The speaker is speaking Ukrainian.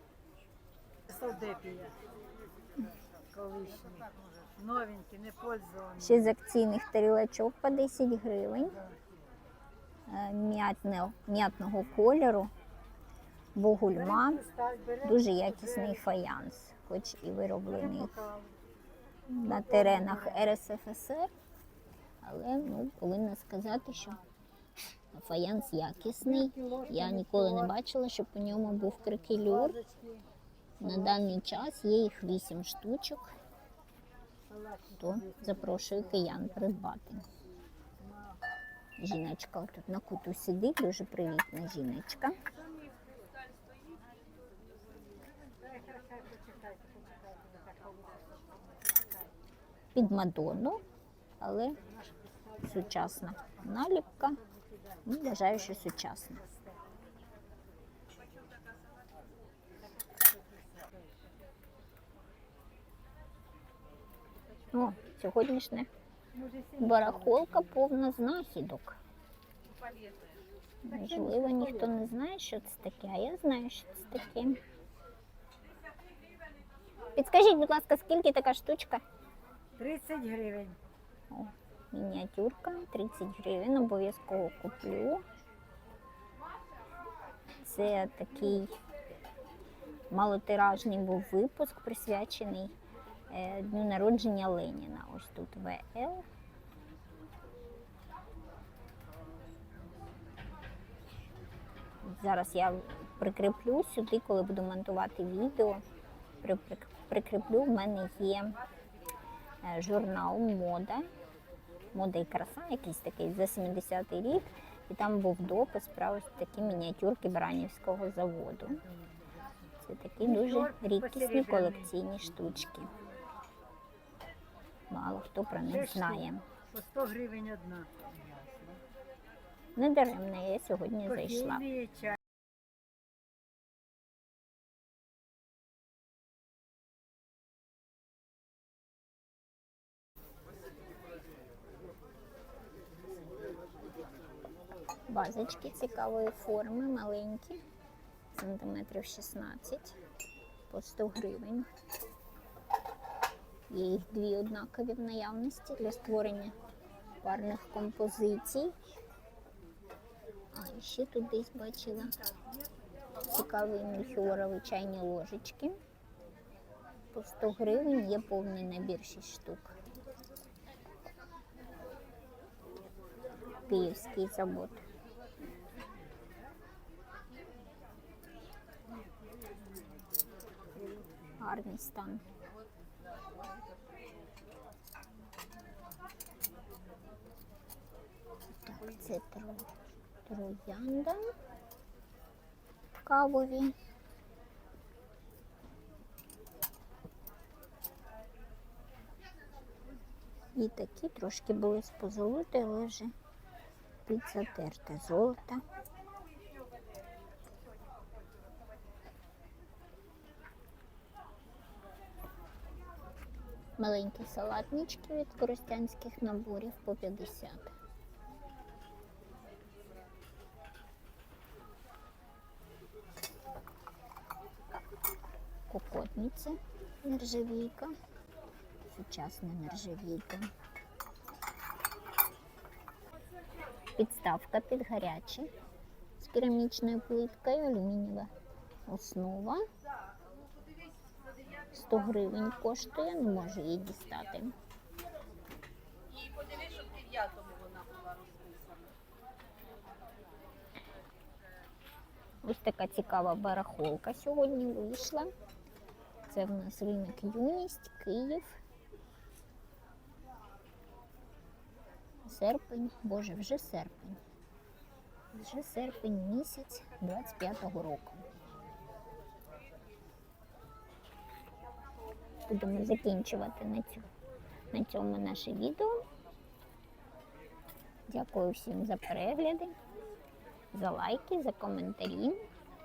Колишні. Новенькі, не пользовані. Ще з акційних тарілочок по 10 гривень. Е, М'ятне, м'ятного кольору, бугульма, дуже якісний фаянс, хоч і вироблений на теренах РСФСР. Але ну, повинна сказати, що фаянс якісний. Я ніколи не бачила, щоб у ньому був крикелюр. На даний час є їх 8 штучок, то запрошую киян придбати. Жіночка тут на куту сидить, дуже привітна жіночка. Під Мадонну, але сучасна наліпка. Ну, вважаю, що сучасна. О, сьогоднішня барахолка повна знахідок. Можливо, ніхто не знає, що це таке, а я знаю, що це таке. Підскажіть, будь ласка, скільки така штучка? 30 гривень. О, мініатюрка, 30 гривень, обов'язково куплю. Це такий малотиражний був випуск, присвячений дню народження Леніна. Ось тут ВЛ. Зараз я прикріплю сюди, коли буду монтувати відео. при- при- Прикріплю, в мене є е, журнал Мода. Мода і краса, якийсь такий за 70-й рік. І там був допис про ось такі мініатюрки Бранівського заводу. Це такі дуже рідкісні колекційні штучки. Мало хто про них знає. По 100 гривень одна. Не даремно я сьогодні зайшла. Вазочки цікавої форми, маленькі, сантиметрів 16 по 100 гривень. Є їх дві однакові в наявності для створення парних композицій. А ще тут десь бачила цікаві мельхіорові чайні ложечки. По 100 гривень є повний набір 6 штук. Київський завод. Гарний стан. Це тро... троянда. Кавові. І такі трошки були з позолоти, але вже підзатерте золото. Маленькі салатнички від коростянських наборів по 50. Кокотниця, нержавійка, сучасна нержавійка. Підставка під гаряче з керамічною плиткою, алюмінієва основа. 100 гривень коштує, не можу її дістати. І подивись, щоб в дев'ятому вона була розписана. Ось така цікава барахолка сьогодні вийшла. Це в нас ринок Юність, Київ. Серпень, боже, вже серпень. Вже серпень місяць 25-го року. Будемо закінчувати на, цю, на цьому наше відео. Дякую всім за перегляди, за лайки, за коментарі.